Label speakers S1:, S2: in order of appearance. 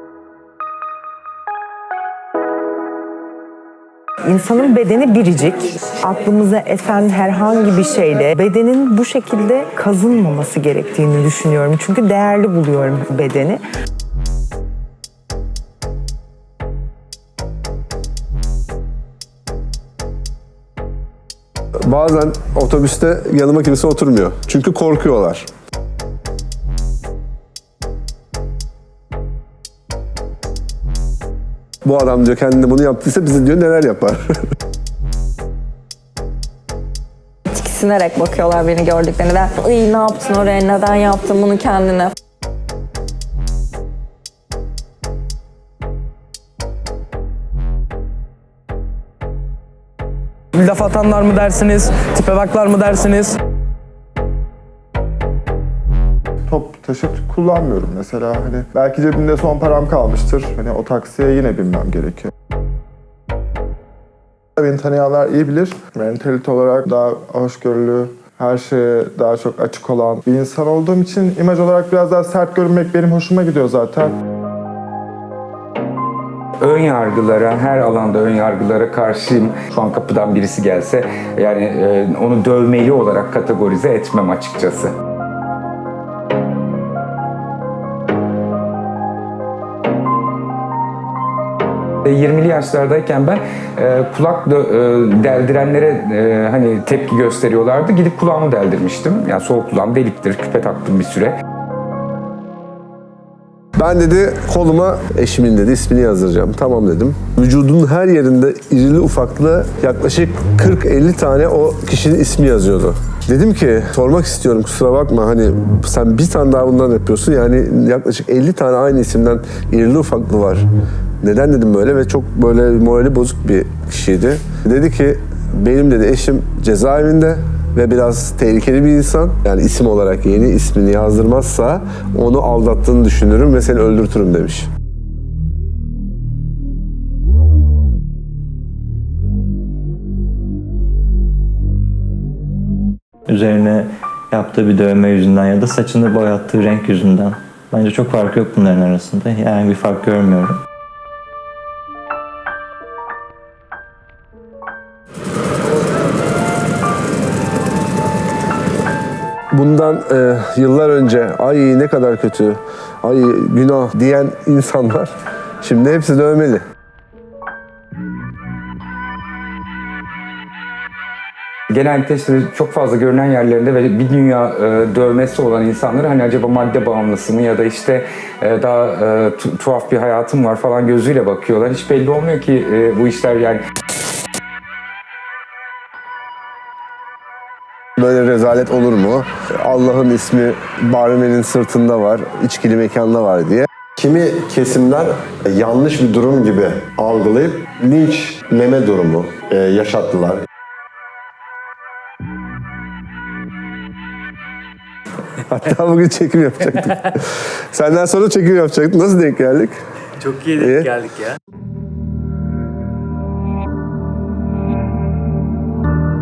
S1: İnsanın bedeni biricik. Aklımıza esen herhangi bir şeyle bedenin bu şekilde kazınmaması gerektiğini düşünüyorum. Çünkü değerli buluyorum bedeni.
S2: Bazen otobüste yanıma kimse oturmuyor. Çünkü korkuyorlar. Bu adam diyor kendine bunu yaptıysa bize diyor neler yapar.
S3: Tiksinerek bakıyorlar beni gördüklerinde. Iy ne yaptın oraya, neden yaptın bunu kendine?
S4: Laf atanlar mı dersiniz, tipe baklar mı dersiniz?
S5: Top taşıt kullanmıyorum mesela. Hani belki cebimde son param kalmıştır. Hani o taksiye yine binmem gerekiyor. Beni tanıyanlar iyi bilir. Mentalite olarak daha hoşgörülü, her şeye daha çok açık olan bir insan olduğum için imaj olarak biraz daha sert görünmek benim hoşuma gidiyor zaten.
S6: ön yargılara, her alanda ön yargılara karşıyım. Şu an kapıdan birisi gelse yani e, onu dövmeli olarak kategorize etmem açıkçası. 20'li yaşlardayken ben e, kulak dö- e, deldirenlere e, hani tepki gösteriyorlardı. Gidip kulağımı deldirmiştim. Yani sol kulağım deliktir, küpe taktım bir süre.
S2: Ben dedi koluma eşimin dedi ismini yazdıracağım. Tamam dedim. Vücudunun her yerinde irili ufaklı yaklaşık 40-50 tane o kişinin ismi yazıyordu. Dedim ki sormak istiyorum kusura bakma hani sen bir tane daha bundan yapıyorsun yani yaklaşık 50 tane aynı isimden irili ufaklı var. Neden dedim böyle ve çok böyle morali bozuk bir kişiydi. Dedi ki benim dedi eşim cezaevinde ve biraz tehlikeli bir insan. Yani isim olarak yeni ismini yazdırmazsa onu aldattığını düşünürüm ve seni öldürtürüm demiş.
S7: Üzerine yaptığı bir dövme yüzünden ya da saçını boyattığı renk yüzünden. Bence çok fark yok bunların arasında. Yani bir fark görmüyorum.
S2: Bundan e, yıllar önce ay ne kadar kötü, ay günah diyen insanlar şimdi hepsi dövmeli.
S6: Genellikle işte çok fazla görünen yerlerinde ve bir dünya e, dövmesi olan insanları hani acaba madde bağımlısı mı ya da işte e, daha e, tu- tuhaf bir hayatım var falan gözüyle bakıyorlar. Hiç belli olmuyor ki e, bu işler yani
S2: rezalet olur mu? Allah'ın ismi barmenin sırtında var, içkili mekanda var diye.
S8: Kimi kesimler yanlış bir durum gibi algılayıp linçleme durumu e, yaşattılar.
S2: Hatta bugün çekim yapacaktık. Senden sonra çekim yapacaktık. Nasıl denk geldik?
S7: Çok iyi
S2: denk
S7: geldik ya.